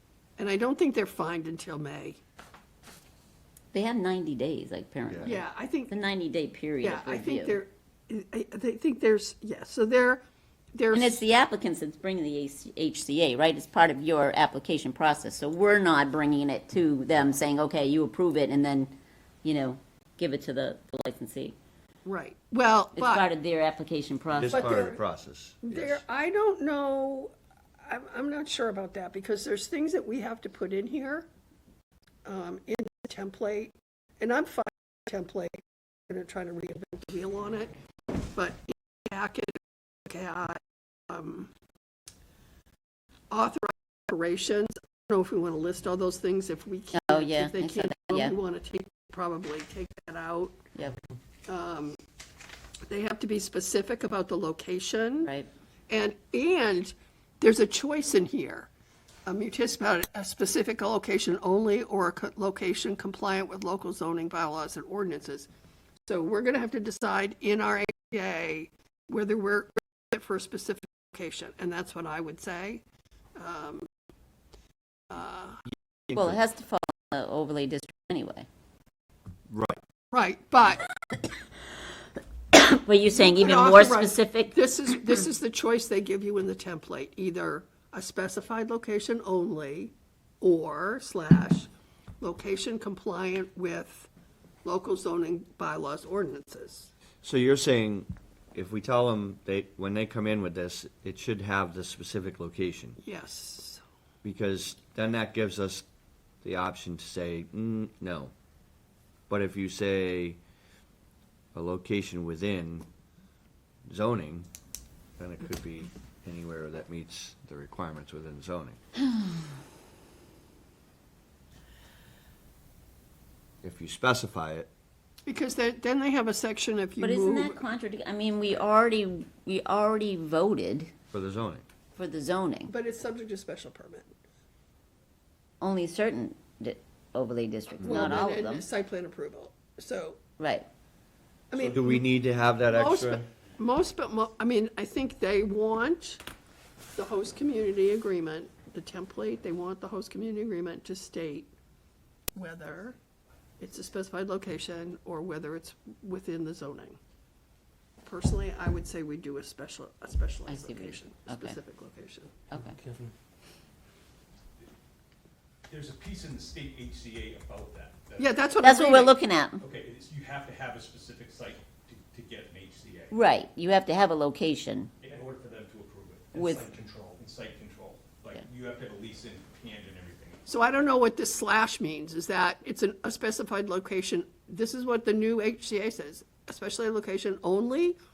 And I don't think they're fined until May. They have ninety days, like, apparently. Yeah, I think, The ninety day period yeah, of I think review. they're, I I think there's, yeah, so they're, And it's there's, the applicants that's bringing the AC HCA, right? It's part of your application process, so we're not bringing it to them saying, okay, you approve it, and then, you know, give it to the the licensee. right, well, It's part but of their application This process. But part of the there- process. there, yes. I don't know, I'm, I'm not sure about that because there's things that we have to put in here, um, in the template. And I'm fine with the template, I'm gonna try to reinvent the wheel on it, but in the packet, okay, I, um, authorized operations, I don't know if we want to list all those things, if we can't. Oh, yeah, If they I saw can't, that, do yeah. them, we want to take, probably take that out. Yep, Um, They have to be specific about the location. right. And, and there's a choice in here. A municipal, a specific location only or a co- location compliant with local zoning bylaws and ordinances. So we're going to have to decide in our APA whether we're fit for a specific location, and that's what I would say. Well, it has to fall in the overlay district anyway. Right. Right, but But you're saying even could more authorize- specific? This is, this is the choice they give you in the template, either a specified location only or slash location compliant with local zoning bylaws ordinances. So you're saying if we tell them they, when they come in with this, it should have the specific location? Yes, Because then that gives us the option to say, mm, no. But if you say a location within zoning, then it could be anywhere that meets the requirements within zoning. If you specify it, because then, then they have a section if you But isn't that move. contradict, I mean, we already, we already voted for the zoning. for the zoning. But it's subject to special permit. only certain di- overlay districts, Well, not all of and- them. and Site plan approval, so, Right. I mean. Do we need to have that Most, extra? but, most, but, mo- I mean, I think they want the host community agreement, the template, they want the host community agreement to state whether it's a specified location or whether it's within the zoning. Personally, I would say we do a special, a I specialized see what you- location, okay. specific location. Okay. There's a piece in the state HCA about that. that- Yeah, that's what I'm That's what we're reading. looking at. Okay, it's, you have to have a specific site to, to get an HCA Right. You have to have a location. in order for them to approve it. With- And site control, and site control, like, Yeah. you have to have a lease in hand and everything. So I don't know what this slash means, is that it's an- a specified location, this is what the new HCA says, especially location only,